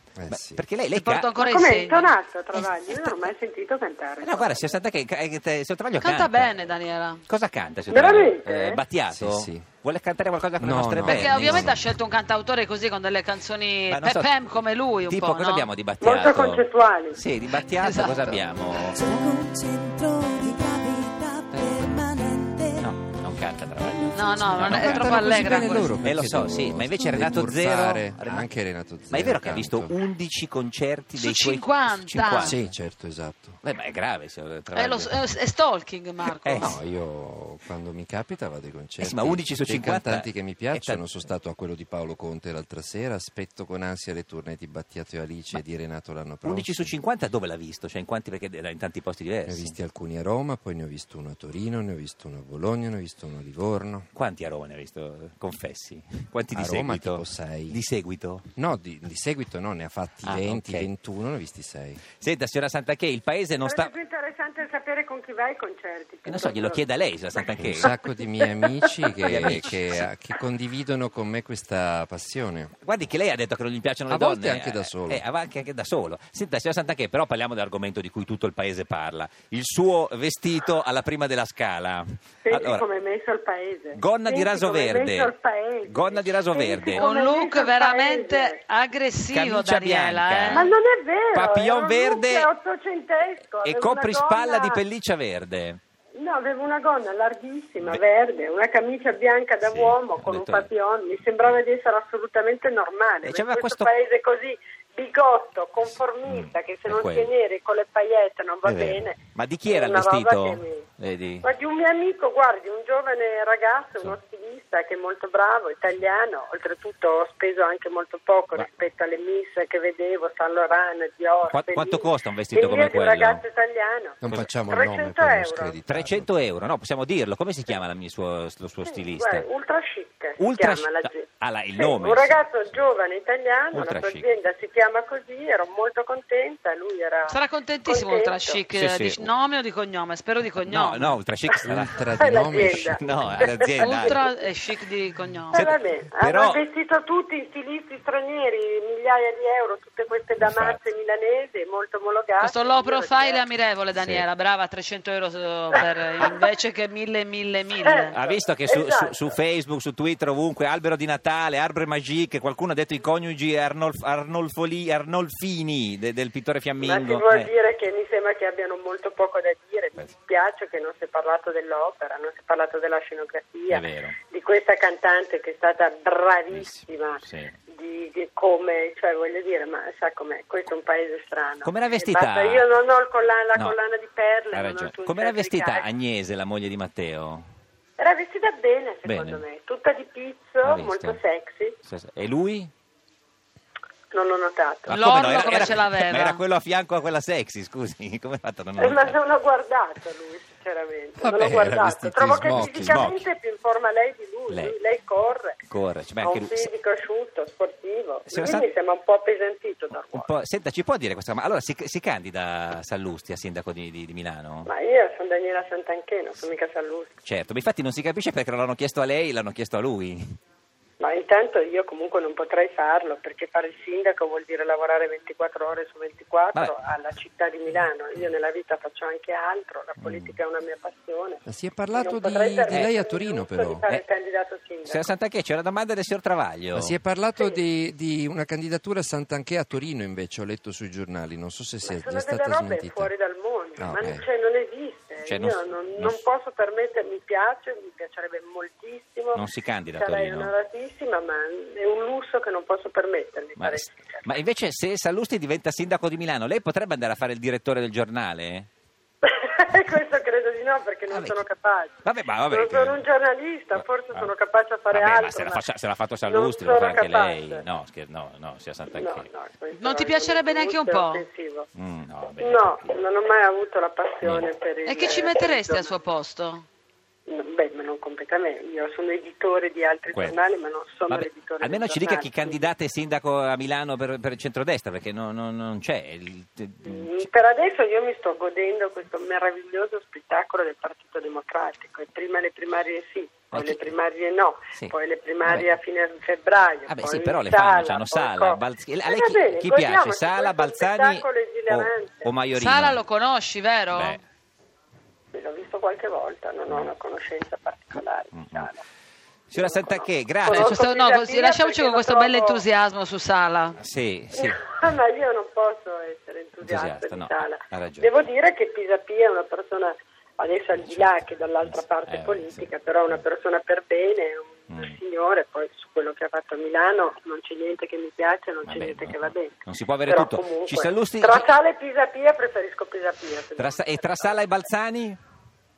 eh Beh, sì. Perché lei, Ti lei porto ca- ancora i Com'è segni. intonato Travaglio? Io non ho mai sentito cantare. Eh, No, guarda, signor Santanchè, ca- eh, te- signor Travaglio Canta bene, Daniela. Cosa canta? signor Veramente? Travaglio? Eh, Battiato? Sì, sì. Vuole cantare qualcosa con No, le nostre no. band? Perché ovviamente no. ha scelto un cantautore così con delle canzoni Ma non so- pepem come lui un tipo, po', cosa no? abbiamo di Battiato? Molto concettuali. Sì, di Battiato Esatto. cosa abbiamo? C'è un centro di gravità permanente. No, non canta eh. Travaglio. No, no, non no, è cantano troppo così allegra bene questa. loro. Eh lo perché so, devo sì, ma invece Renato Zero, deturpare? Anche Renato Ma è vero che ha Zero visto canto. 11 concerti Su dei suoi 50? Sì. Sì, certo, esatto. Beh, ma è grave, signor Eh, Travaglio. lo- È, è stalking, Marco. Eh, No, io quando mi capita vado ai Eh concerti. sì, ma 11 su dei 50 cantanti che mi è piacciono, tan- sono stato a quello di Paolo Conte l'altra sera, aspetto con ansia le tournée di Battiato e Alice e di Renato l'anno prossimo. 11 su 50 dove l'ha visto? Cioè in quanti perché era in tanti posti Ne ho diversi. visti alcuni a Roma, poi ne ho visto uno a Torino, ne ho visto uno a Bologna, ne ho visto uno a Livorno. Quanti a Roma ne ha visto? Confessi. Quanti di A Roma seguito? tipo sei. Di seguito? No, di, di seguito no, ne ha fatti Ah, 20, ok. 21, ne ho visti 6. Senta, signora Santanchè, il paese non sta Sarebbe più interessante sapere con chi va ai concerti. Eh, non so, glielo chieda lei, signora Un Santanchè. sacco di miei amici Gli che, amici, che- che condividono con me questa passione. Guardi che lei ha detto che non gli piacciono le A donne. volte anche da solo. Eh, avanti anche da solo. Senta, signora Santanchè, però parliamo dell'argomento di cui tutto il paese parla. Il suo vestito alla prima della scala. Pensi come è messo il paese. Gonna di Pensi raso come è verde. messo il paese. Gonna di raso Pensi verde. come Un è messo look il veramente paese. aggressivo, Camicia bianca. Daniela. Eh. Ma non è vero. Papillon era un verde look ottocentesco. e aveva coprispalla una gonna- di pelliccia verde. No, aveva una gonna larghissima, Beh. verde, una camicia bianca da Sì, uomo ho con un detto- papillon. Mi sembrava di essere assolutamente E normale. ma c'aveva in questo- questo, Mm, paese così bigotto, conformista, che se è non quello. sei neri con le paillette non va È vero. bene. Ma di chi era è il una roba vestito? che mi- Vedi? Ma di un mio amico, guardi, un giovane ragazzo, uno stilista che è molto bravo, italiano, oltretutto ho speso anche molto poco Ma- rispetto alle miss che vedevo, San Loran, Dior. Qua- Fellini. quanto costa un vestito E come lì è di quello? Un ragazzo italiano. Non Cosa- facciamo il nome 300 per non euro. screditarlo. 300 euro, no, possiamo dirlo. Come si chiama la mia- il suo, lo suo Sì, stilista? guarda, ultra chic. si Ultra chiama la chic, ge- ah, la- il Sì, nome, Un sì. ragazzo giovane italiano, Ultra la sua chic. azienda si chiama così, ero molto contenta, lui era... Sarà contentissimo contento. Ultra Chic Sì, eh, sì. di nome o di cognome? Spero di No, cognome. no, ultra chic sarà. Ultra Poi di nome l'azienda. chic. No, all'azienda. Ultra e chic di cognome. Eh, Senta, vabbè, però- hanno investito tutti i stilisti stranieri, migliaia di euro, tutte queste damazze milanesi, molto omologate. Questo low Io lo profile direi. ammirevole, Daniela. Brava, 300 euro so- per, invece che mille, mille, Eh. mille. Ha visto che su, Esatto. su- su Facebook, su Twitter, ovunque, albero di Natale, arbre magique, qualcuno ha detto i coniugi Arnolf- Arnolfoli- Arnolfini de- del pittore Ma si fiammingo. vuol Eh. dire che mi sembra che abbiano molto poco da dire, mi Beh. dispiace che non si è parlato dell'opera, non si è parlato della scenografia, È vero. di questa cantante che è stata bravissima, Sì. di, di come, cioè voglio dire, ma sa com'è, questo è un paese strano. Come l'ha Eh, vestita? basta, io non ho il collana- la No, collana di perle, Ha non ho il ragione. tuo Come l'ha interesse di vestita calcio. Agnese, la moglie di Matteo? Era vestita bene secondo Bene. me, tutta di L'ha pizzo, visto? molto sexy, Sì, sì. E lui? non l'ho notato. Ma L'orlo come no? Era- come era- ce l'aveva? Ma era quello a fianco a quella sexy, scusi. Come ha fatto a non Eh, ma notarlo? non l'ho guardato lui, sinceramente. non Vabbè, l'ho era vestito guardato. in Trovo che smoking. fisicamente è più in forma lei di lui. Lei. Lui- Lei, corre. Corre, cioè, ma ha anche un lui- fisico asciutto, sportivo. Signora Lui San- mi sembra un po' appesantito da Un ruolo. po'- Senta, ci può dire questa ma Allora, si, si candida a Sallusti a sindaco di, di- di Milano? Ma io sono Daniela Santanchè, non sono mica Sallusti. Certo, ma infatti non si capisce perché non l'hanno chiesto a lei, l'hanno chiesto a lui. Ma intanto io comunque non potrei farlo perché fare il sindaco vuol dire lavorare 24 ore su 24 Vabbè. alla città di Milano. Io nella vita faccio anche altro, la politica è una mia passione. Ma si è parlato Non di, potrei di permettermi lei a il Torino lusso però. Di fare Eh. il candidato sindaco. Signor Santanchè, c'è una domanda del signor Travaglio. Ma si è parlato di, di una candidatura a Sant'Anché a Torino invece, ho letto sui giornali, non so se Ma sia sono già delle stata robe smentita. fuori dal mondo, Ah, ma ok. non, cioè, non esiste. Cioè, Io non- non, non non- posso permettermi, mi piace, mi piacerebbe moltissimo. Non si candida a Sarei Torino. onoratissima, ma è un lusso che non posso permettermi. Ma, sarei s- sincera. ma invece se Sallusti diventa sindaco di Milano, lei potrebbe andare a fare il direttore del giornale? Questo credo di no perché non Vabbè. sono capace. Ah, Vabbè, ma vabbè, non che- sono un giornalista, forse Ah. sono capace a fare Vabbè, altro. Ma se l'ha, ma faccia- se l'ha fatto non Sallusti, lo fa sono anche capace. lei. No, scher- no, no, signor No, Santanchè. no, questo Non ti è piacerebbe neanche un gusto po'? offensivo. Mm, no, vabbè. No, non ho mai avuto la passione per il E che ci metteresti giornalismo. al suo posto? No, Beh, ma non completamente. Io sono editore di altri Quello. giornali, ma non sono Vabbè, l'editore almeno dei ci dica giornali. chi candidate sindaco a Milano per, per il centrodestra, perché no- no- non c'è. il- Mm, Per adesso io mi sto godendo questo meraviglioso spettacolo del Partito Democratico. E prima le primarie sì, poi Ma le chi- primarie no, Sì. poi le primarie Vabbè. a fine febbraio. Vabbè, poi Ah sì, però le Sala, fanno, hanno poi Sala, co- Balz- Eh, a lei va chi, bene, chi godiamoci piace? Sala, questo Balzani spettacolo o, esilarante. o Maiorino? Sala lo conosci, vero? Beh, Sì, L'ho visto qualche volta, non Mm. ho una conoscenza particolare di Sala. Signora Lo conosco. Santanchè, Eh, grazie. Conosco- sost- no, Sofia così, Pia lasciamoci perché con lo questo trovo- bell'entusiasmo su Sala. Sì, sì. Ah, ma io non posso essere entusiasta, Entusiasta, no, di Sala. ha ragione. Devo dire che Pisapia è una persona, adesso al di là che dall'altra Eh, parte eh, politica, sì. però è una persona per bene, un Mm. signore, poi su quello che ha fatto a Milano non c'è niente che mi piace, non c'è Vabbè, niente no, che va bene. non si può avere Però tutto. comunque, Ci saluti- Tra Sala e Pisapia preferisco Pisapia. se Tra devo Sa- e dire. tra Sala e Balzani?